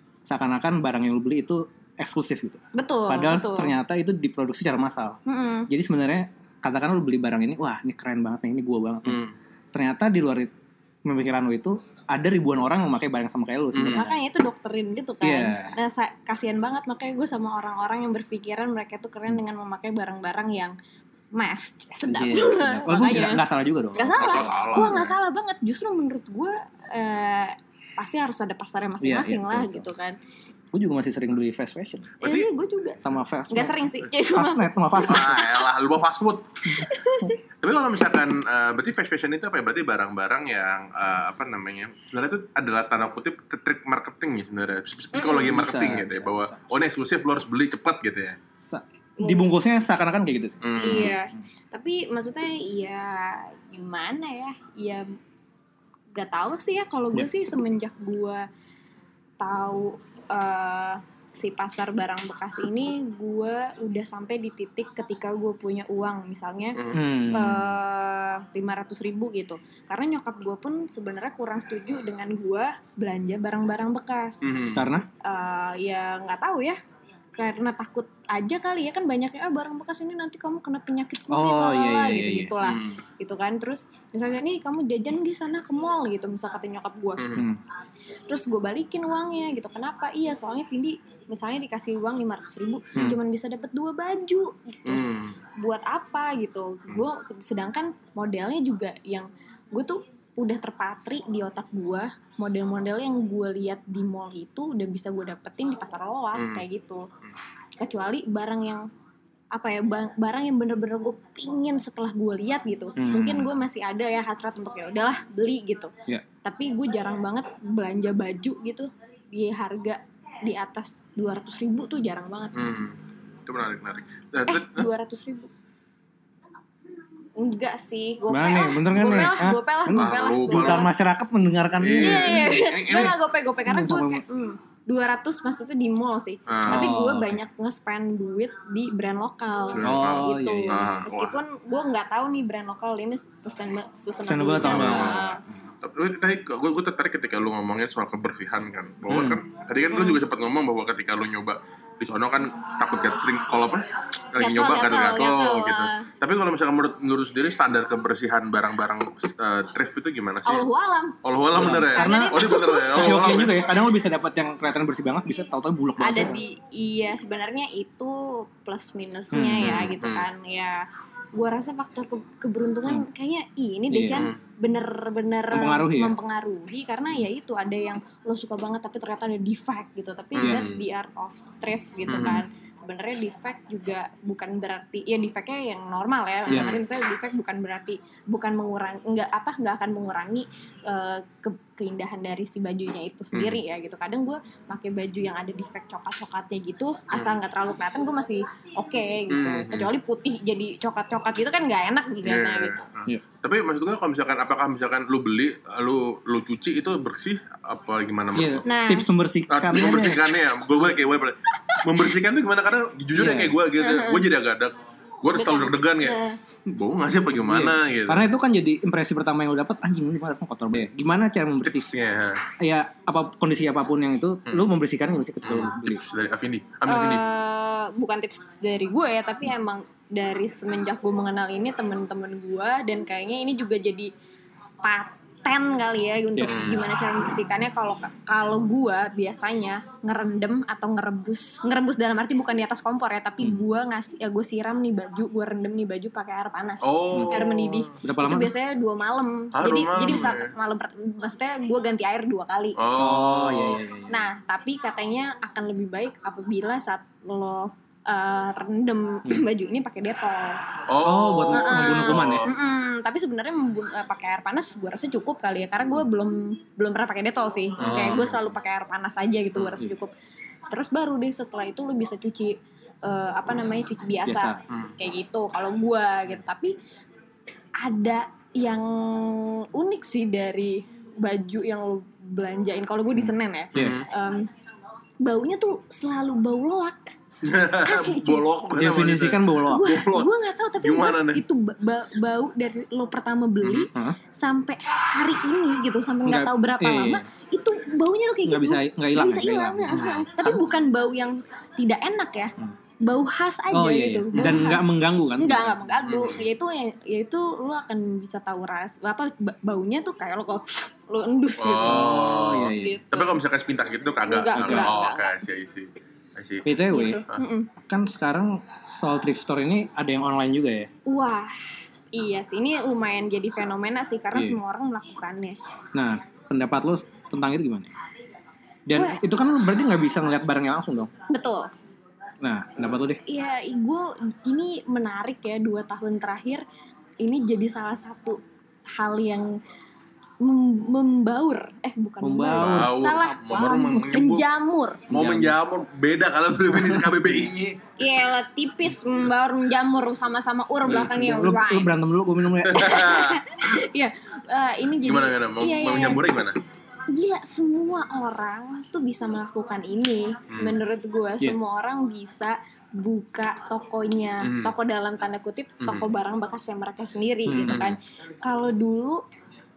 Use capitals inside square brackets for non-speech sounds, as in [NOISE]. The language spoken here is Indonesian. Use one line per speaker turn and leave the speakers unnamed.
seakan-akan barang yang lu beli itu eksklusif gitu.
Betul,
Padahal
betul.
ternyata itu diproduksi secara massal.
Mm-mm.
Jadi sebenarnya katakan lu beli barang ini, wah ini keren banget nih, ini gua banget. nih.
Hmm.
Ternyata di luar pemikiran lu itu ada ribuan orang yang memakai barang sama kayak lu sebenarnya.
Makanya itu doktrin gitu kan.
Iya.
Nah, sa- kasihan banget makanya gue sama orang-orang yang berpikiran mereka tuh keren dengan memakai barang-barang yang Mas, sedap.
Iya, sedap. [LAUGHS] Walaupun
Makanya.
nggak nggak salah juga dong.
Gak salah.
Nggak salah.
Wah nggak salah banget. Justru menurut gue eh, pasti harus ada pasarnya masing-masing
Iya, iya,
lah
betul,
gitu kan.
Gue juga masih sering beli fast fashion
Berarti-
Iya gue juga.
sama fast.
Nggak
net.
sering sih. Cuma
Fastnet sama fast.
Ah, elah, lu mau fast food. [LAUGHS] Tapi kalau misalkan eh, berarti fast fashion itu apa ya? Berarti barang-barang yang eh, apa namanya? Sebenarnya itu adalah tanda kutip trik marketing ya sebenarnya. Ps- Psikologi
Bisa,
marketing gitu ya
bisa,
bahwa
bisa.
oh ini eksklusif lo harus beli cepet gitu ya.
Dibungkusnya seakan-akan kayak gitu sih.
Hmm.
Iya. Tapi maksudnya ya gimana ya? Ya gak tahu sih ya. Kalau gue
Ya.
sih semenjak gue tahu eh, si pasar barang bekas ini, gue udah sampai di titik ketika gue punya uang, misalnya
Hmm.
Hmm.
lima ratus ribu gitu. Karena nyokap gue pun sebenarnya kurang setuju dengan gue belanja barang-barang bekas.
Hmm.
Karena
Eh, ya nggak tahu ya karena takut aja kali ya kan banyaknya ah barang bekas ini nanti kamu kena penyakit kulit
Oh,
lalala,"
iya, iya,
gitu
iya.
gitulah
Hmm.
gitu kan terus misalnya nih kamu jajan di sana ke mall gitu misal kata nyokap gue
Hmm.
hmm.
terus gue balikin uangnya gitu kenapa iya soalnya Vindi misalnya dikasih uang lima ratus ribu
Hmm.
cuman bisa dapat dua baju gitu
Hmm.
buat apa gitu gue sedangkan modelnya juga yang gue tuh udah terpatri di otak gue model-model yang gue lihat di mall itu udah bisa gue dapetin di pasar loak
Hmm.
kayak gitu kecuali barang yang apa ya barang yang bener-bener gue pingin setelah gue lihat gitu
Hmm.
mungkin gue masih ada ya hasrat untuk ya udahlah beli gitu
Ya.
tapi gue jarang banget belanja baju gitu di harga di atas 200 ribu tuh jarang banget
Hmm. Itu menarik menarik. Nah,
eh dua ratus ribu enggak sih gope
Gimana nih?
lah
Bener nggak
gope
nih?
lah
Hah?
gope lah lah
Ah,
Bukan masyarakat mendengarkan
Iya.
ini.
iya iya
Ini-
gue
ini-
nggak gope gope karena
Hmm,
gue kayak hmm, 200 maksudnya di mall sih.
Ah.
tapi gue
Oh,
banyak nge-spend duit di brand lokal.
Oh,
gitu.
iya, iya.
Ah,
meskipun gue nggak tahu nih brand lokal ini sustainable
Sustainable atau enggak.
Tapi tadi gue gue tertarik ketika lu ngomongin soal kebersihan kan, bahwa
Hmm.
kan tadi kan lu juga sempat ngomong bahwa ketika lu nyoba di sono kan takut gathering kalau apa lagi nyoba
gatal,
gitu.
ah.
Tapi kalau misalkan menurut menurut sendiri standar kebersihan barang-barang eh, thrift itu gimana sih?
Allah alam
Allah Allah bener ya.
Karena-
oh ini bener ya. Allah
Oke oke
Allah
juga ya. Kadang lo bisa dapat yang kelihatan bersih banget, bisa tahu-tahu buluk banget.
ada di iya sebenarnya itu plus minusnya
Hmm,
ya
hmm,
gitu
hmm.
kan ya gue rasa faktor ke- keberuntungan kayaknya "Ih, ini deh
Iya.
Chan
Hmm.
Bener-bener
Mempengaruhi ya?
mempengaruhi, karena ya itu ada yang lo suka banget tapi ternyata ada defect gitu tapi
Hmm.
that's the art of thrift gitu
Hmm.
kan sebenarnya defect juga bukan berarti ya defectnya yang normal ya
Iya.
tapi misalnya defect bukan berarti bukan mengurangi nggak apa nggak akan mengurangi eh, ke- keindahan dari si bajunya itu sendiri ya gitu kadang gue pakai baju yang ada defect coklat-coklatnya gitu asal nggak terlalu kelihatan gue masih oke gitu
Hmm.
kecuali putih jadi coklat-coklat gitu kan nggak enak dilihatnya
Iya.
gitu
Iya.
Tapi maksud gue kalau misalkan apakah misalkan lu beli, lu lu cuci itu bersih apa gimana
Iya.
lu?
Nah.
Tips membersihkan.
membersihkannya ya, gue boleh kayak gue. Membersihkan itu gimana? Karena jujur ya
Iya.
kayak gue gitu, gue jadi agak ada, gue selalu deg-degan ya.
Nah.
Bau nggak sih apa gimana gitu?
Karena itu kan jadi impresi pertama yang lo dapat anjing ini kotor banget. Gimana cara membersihkan? Ya apa kondisi apa pun yang itu,
Hmm.
lo membersihkan nggak sih ketika lo beli?
tips dari Avindi, ambil Avindi.
Eh, bukan tips dari gue ya tapi emang dari semenjak gue mengenal ini temen-temen gue dan kayaknya ini juga jadi paten kali ya untuk
Iya.
gimana cara membersihkannya kalau kalau gue biasanya ngerendam atau ngerebus ngerebus dalam arti bukan di atas kompor ya tapi
Hmm.
gue ngasih ya gue siram nih baju gue rendam nih baju pakai air panas
Oh.
air mendidih
Berapa
itu
lama?
biasanya dua malam
Ah,
jadi
malam
jadi bisa
ya.
malam maksudnya gue ganti air dua kali
Oh,
Oh iya iya iya.
Nah, tapi katanya akan lebih baik apabila saat lo uh, rendam [LAUGHS] baju ini pakai detol.
Oh, buat
Heeh.
membunuh kuman ya?
Mm-mm, tapi sebenarnya uh, pakai air panas gue rasa cukup kali ya karena gue belum belum pernah pakai detol sih.
Oh.
Kayak gue selalu pakai air panas aja gitu gue rasa cukup. Terus baru deh setelah itu lo bisa cuci uh, apa namanya cuci biasa,
Biasa.
Hmm.
kayak gitu kalau gue gitu. Tapi ada yang unik sih dari baju yang lo belanjain. Kalau gue di Senen ya
Iya.
em, baunya tuh selalu bau loak asli [LAUGHS] cuy
Bolok gue
Definisikan lo.
Bolok.
gue nggak tahu tapi
Gimana
pas
nih?
itu ba- ba- bau dari lo pertama beli
Hah?
sampai hari ini gitu sampai nggak
Nggak-
tahu berapa
iya,
lama itu baunya tuh kayak
Nggak
gitu
bisa- nggak hilang,
bisa
nggak
hilang ya. tapi bukan bau yang tidak enak ya bau khas aja
Oh iya,
gitu
iya.
bau
Dan
khas.
nggak mengganggu kan?
Enggak, enggak mengganggu.
Hmm.
Yaitu yang yaitu lu akan bisa tahu ras apa ba- baunya tuh kayak lo kok lu endus gitu.
Oh,
iya, iya.
Gitu.
Tapi kalau misalkan sepintas gitu kagak.
Enggak,
kagak.
enggak,
Oh,
enggak.
sih. Sih.
BTW,
Gitu. Mm-mm.
kan sekarang soal thrift store ini ada yang online juga ya?
Wah, iya sih ini lumayan jadi fenomena sih karena
Iya.
semua orang melakukannya.
Nah, pendapat lo tentang itu gimana? Dan
Wah.
itu kan berarti nggak bisa ngeliat barangnya langsung dong?
Betul.
Nah, pendapat lo deh.
Iya, gue ini menarik ya dua tahun terakhir ini jadi salah satu hal yang mem- membaur. Eh bukan
Membaur.
Bau,
Salah.
menyembuh.
Menjamur.
Mau menjamur beda kalau [LAUGHS] definisi KBBI-nya.
Iya lah tipis membaur menjamur sama-sama ur belakangnya
Lu, lu berantem dulu, gue minum ya. [LAUGHS]
Iya, eh, ini jadi
gimana gimana? Mau,
iya, iya,
mau
iya.
menyamburnya gimana?
Gila, semua orang tuh bisa melakukan ini.
Hmm.
Menurut gue,
Iya.
semua orang bisa buka tokonya,
Hmm.
toko dalam tanda kutip,
Hmm.
toko barang bekasnya mereka sendiri
Hmm.
gitu kan. Kalau dulu